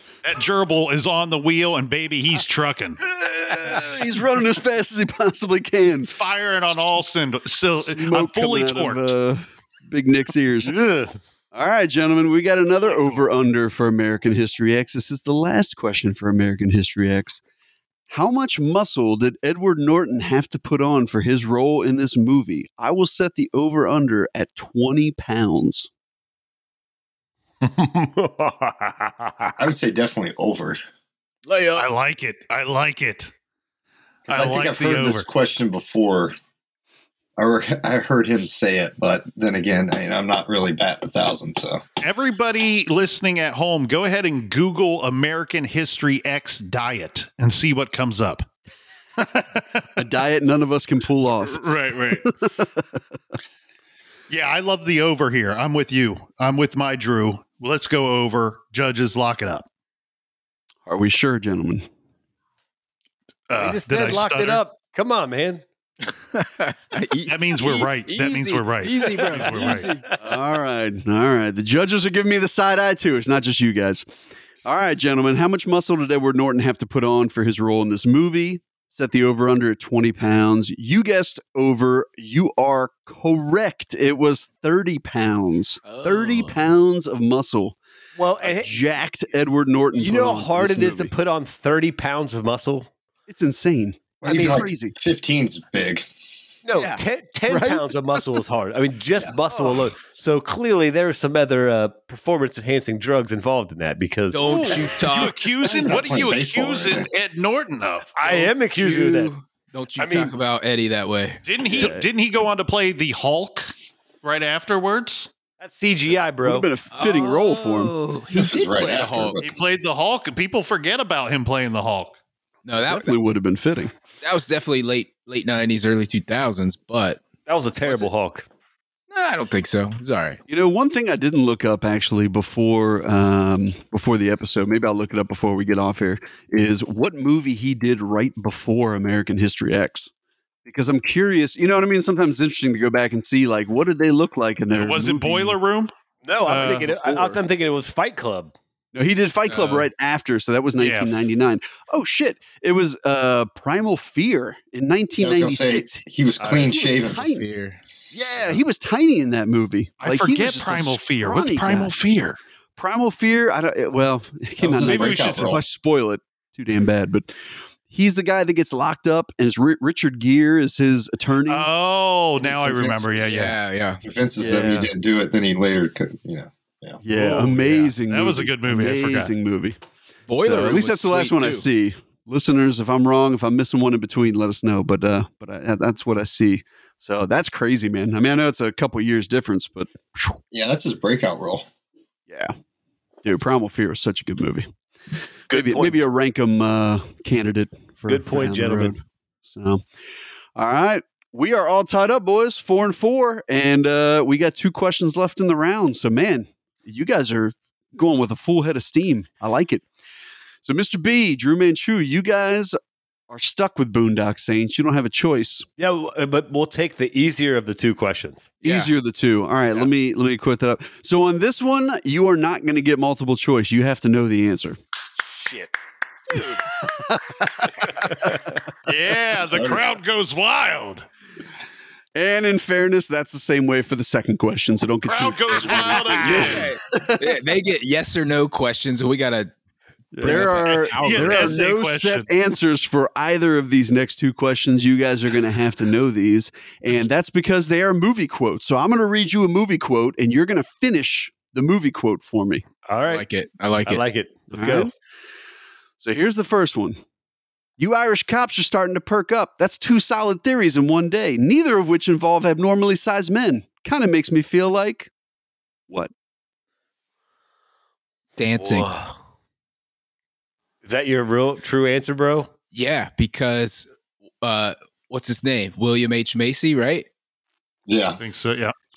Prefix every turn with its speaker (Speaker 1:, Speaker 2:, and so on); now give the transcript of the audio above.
Speaker 1: That gerbil is on the wheel and baby, he's trucking.
Speaker 2: He's running as fast as he possibly can.
Speaker 1: Firing on all cylinders. So I'm
Speaker 2: Smoke
Speaker 1: fully
Speaker 2: coming out
Speaker 1: torqued.
Speaker 2: of, uh, Big Nick's ears.
Speaker 3: Ugh.
Speaker 2: All right, gentlemen, we got another over under for American History X. This is the last question for American History X. How much muscle did Edward Norton have to put on for his role in this movie? I will set the over under at 20 pounds.
Speaker 4: I would say definitely over. 'Cause
Speaker 2: uh,
Speaker 1: I like it. I like it. I
Speaker 4: I, think
Speaker 1: like
Speaker 4: I've
Speaker 1: the
Speaker 4: heard this
Speaker 1: over.
Speaker 4: question before. I, re- I heard him say it, but then again, I, I'm not really batting a thousand. So
Speaker 1: Everybody listening at home, go ahead and Google American History X diet and see what comes up.
Speaker 2: A diet none of us can pull off.
Speaker 1: Right, right. yeah, I love the over here. I'm with you. I'm with my Drew. Let's go over. Judges, lock it up.
Speaker 2: Are we sure, gentlemen?
Speaker 3: I
Speaker 1: Uh,
Speaker 3: just
Speaker 1: did
Speaker 3: said
Speaker 1: I
Speaker 3: locked it
Speaker 1: stutter?
Speaker 3: up. Come on, man.
Speaker 1: That means we're right. That means we're right.
Speaker 5: Easy, bro.
Speaker 1: That means we're
Speaker 5: Easy.
Speaker 2: All right. All right. The judges are giving me the side eye, too. It's not just you guys. All right, gentlemen. How much muscle did Edward Norton have to put on for his role in this movie? Set the over under at 20 pounds. You guessed over. You are correct. It was 30 pounds. 30
Speaker 5: Oh.
Speaker 2: pounds of muscle.
Speaker 3: Well,
Speaker 2: A
Speaker 3: and it-
Speaker 2: jacked Edward Norton.
Speaker 3: you
Speaker 2: put
Speaker 3: know how
Speaker 2: on
Speaker 3: hard
Speaker 2: this
Speaker 3: it is to
Speaker 2: movie.
Speaker 3: put on 30 pounds of muscle?
Speaker 2: It's insane.
Speaker 4: Well,
Speaker 2: I mean,
Speaker 4: even like
Speaker 2: crazy.
Speaker 4: 15's big.
Speaker 3: No,
Speaker 2: Yeah.
Speaker 3: 10, 10
Speaker 2: Right?
Speaker 3: pounds of muscle is hard. I mean, just
Speaker 2: Yeah.
Speaker 3: muscle
Speaker 2: Oh.
Speaker 3: alone. So clearly there are some other uh, performance enhancing drugs involved in that because
Speaker 5: Don't you
Speaker 1: You
Speaker 5: talk.
Speaker 4: He's
Speaker 1: accusing?
Speaker 4: not
Speaker 1: What are you
Speaker 4: playing baseball,
Speaker 1: accusing
Speaker 4: right?
Speaker 1: Ed Norton of?
Speaker 3: I am accusing you of that.
Speaker 5: You- Don't you
Speaker 3: I mean-
Speaker 5: talk about Eddie that way.
Speaker 1: Didn't he?
Speaker 2: Yeah.
Speaker 1: Didn't he go on to play the Hulk right afterwards?
Speaker 3: That's CGI,
Speaker 2: Would
Speaker 3: bro.
Speaker 2: have been a fitting role for him.
Speaker 5: Oh, He
Speaker 4: This was
Speaker 5: did
Speaker 4: right
Speaker 5: play the
Speaker 4: after,
Speaker 5: Hulk.
Speaker 4: but-
Speaker 1: He played the Hulk. People forget about him playing the Hulk.
Speaker 5: No, that,
Speaker 2: Definitely would have been fitting.
Speaker 5: that was definitely late late nineties, early two thousands. But
Speaker 3: That was a terrible Hulk.
Speaker 5: nah, I don't think so. It was all right.
Speaker 2: You know, one thing I didn't look up actually before um, before the episode. Maybe I'll look it up before we get off here. Is what movie he did right before American History X? Because I'm curious. You know what I mean? Sometimes it's interesting to go back and see like what did they look like in their
Speaker 1: Was it
Speaker 2: movie.
Speaker 1: Boiler Room?
Speaker 3: No, I'm
Speaker 1: Uh,
Speaker 3: thinking. I,
Speaker 2: before.
Speaker 3: I'm thinking it was Fight Club.
Speaker 2: No, he did Fight Club
Speaker 5: Oh.
Speaker 2: right after, so that was
Speaker 1: Yeah.
Speaker 2: 1999. Oh shit! It was uh, Primal Fear in
Speaker 4: I was gonna say
Speaker 2: 1996.
Speaker 4: he was
Speaker 2: He
Speaker 4: clean
Speaker 2: was
Speaker 4: shaven.
Speaker 2: tiny.
Speaker 5: Fear.
Speaker 2: Yeah, he was tiny in that movie.
Speaker 1: I
Speaker 2: Like, he was
Speaker 1: forget
Speaker 2: just a
Speaker 1: Primal Fear. What's
Speaker 2: scrawny
Speaker 1: Primal
Speaker 2: guy.
Speaker 1: Fear?
Speaker 2: Primal Fear? I don't. It, well, it came
Speaker 4: was
Speaker 2: out.
Speaker 4: his
Speaker 2: in
Speaker 1: Maybe we
Speaker 4: breakout
Speaker 1: should-
Speaker 2: If
Speaker 4: role.
Speaker 2: I spoil it, too damn bad. But he's the guy that gets locked up, and it's Ri- Richard Gere is his attorney.
Speaker 1: Oh,
Speaker 4: He
Speaker 1: now I
Speaker 4: convinces-
Speaker 1: remember. Yeah, yeah.
Speaker 5: Yeah, yeah.
Speaker 4: convinces them he
Speaker 2: Yeah.
Speaker 4: didn't do it. Then he later, co- you know,
Speaker 2: yeah,
Speaker 1: Oh,
Speaker 2: amazing.
Speaker 1: yeah. That was a good movie, I forgot.
Speaker 2: Amazing movie.
Speaker 5: Boiler.
Speaker 2: So, at
Speaker 5: Room
Speaker 2: least
Speaker 5: was
Speaker 2: that's the last
Speaker 5: sweet,
Speaker 2: one I
Speaker 5: too.
Speaker 2: see. Listeners, if I'm wrong, if I'm missing one in between, let us know. But uh, but I, that's what I see. So that's crazy, man. I mean, I know it's a couple years difference, but phew,
Speaker 4: yeah, that's his breakout role.
Speaker 2: yeah, dude, Primal Fear is such a good movie.
Speaker 3: Good
Speaker 2: maybe
Speaker 3: point.
Speaker 2: maybe a rankum uh, candidate. For,
Speaker 3: Good
Speaker 2: for
Speaker 3: point,
Speaker 2: down the
Speaker 3: gentlemen.
Speaker 2: road. So, all right, we are all tied up, boys, four and four, and uh, we got two questions left in the round. So, man, you guys are going with a full head of steam. I like it. So, Mr. B, Drew Manchu, you guys are stuck with Boondock Saints. You don't have a choice.
Speaker 3: Yeah, w- uh, but we'll take the easier of the two questions.
Speaker 5: Yeah.
Speaker 2: Easier of the two. All right, let me let me quit that up. So on this one, you are not going to get multiple choice. You have to know the answer.
Speaker 3: Shit.
Speaker 1: Yeah, the crowd goes wild.
Speaker 2: And in fairness, that's the same way for the second question. So don't get too
Speaker 1: Crowd goes wild again.
Speaker 5: they, they get yes or no questions, and we gotta.
Speaker 2: There are
Speaker 1: Yeah,
Speaker 2: there are
Speaker 1: that's a
Speaker 2: no
Speaker 1: question.
Speaker 2: set answers for either of these next two questions. You guys are going to have to know these, and that's because they are movie quotes. So I'm going to read you a movie quote, and you're going to finish the movie quote for me.
Speaker 3: All
Speaker 5: I
Speaker 3: right.
Speaker 5: like it. I like
Speaker 3: I
Speaker 5: it.
Speaker 3: like it. Let's
Speaker 2: All
Speaker 3: go.
Speaker 2: right. So here's the first one. You Irish cops are starting to perk up. That's two solid theories in one day, neither of which involve abnormally sized men. Kind of makes me feel like what?
Speaker 5: dancing.
Speaker 3: Whoa. Is that your real true answer, bro?
Speaker 5: Yeah, because uh, what's his name? William H Macy, right?
Speaker 1: I
Speaker 4: Yeah,
Speaker 1: think so. Yeah.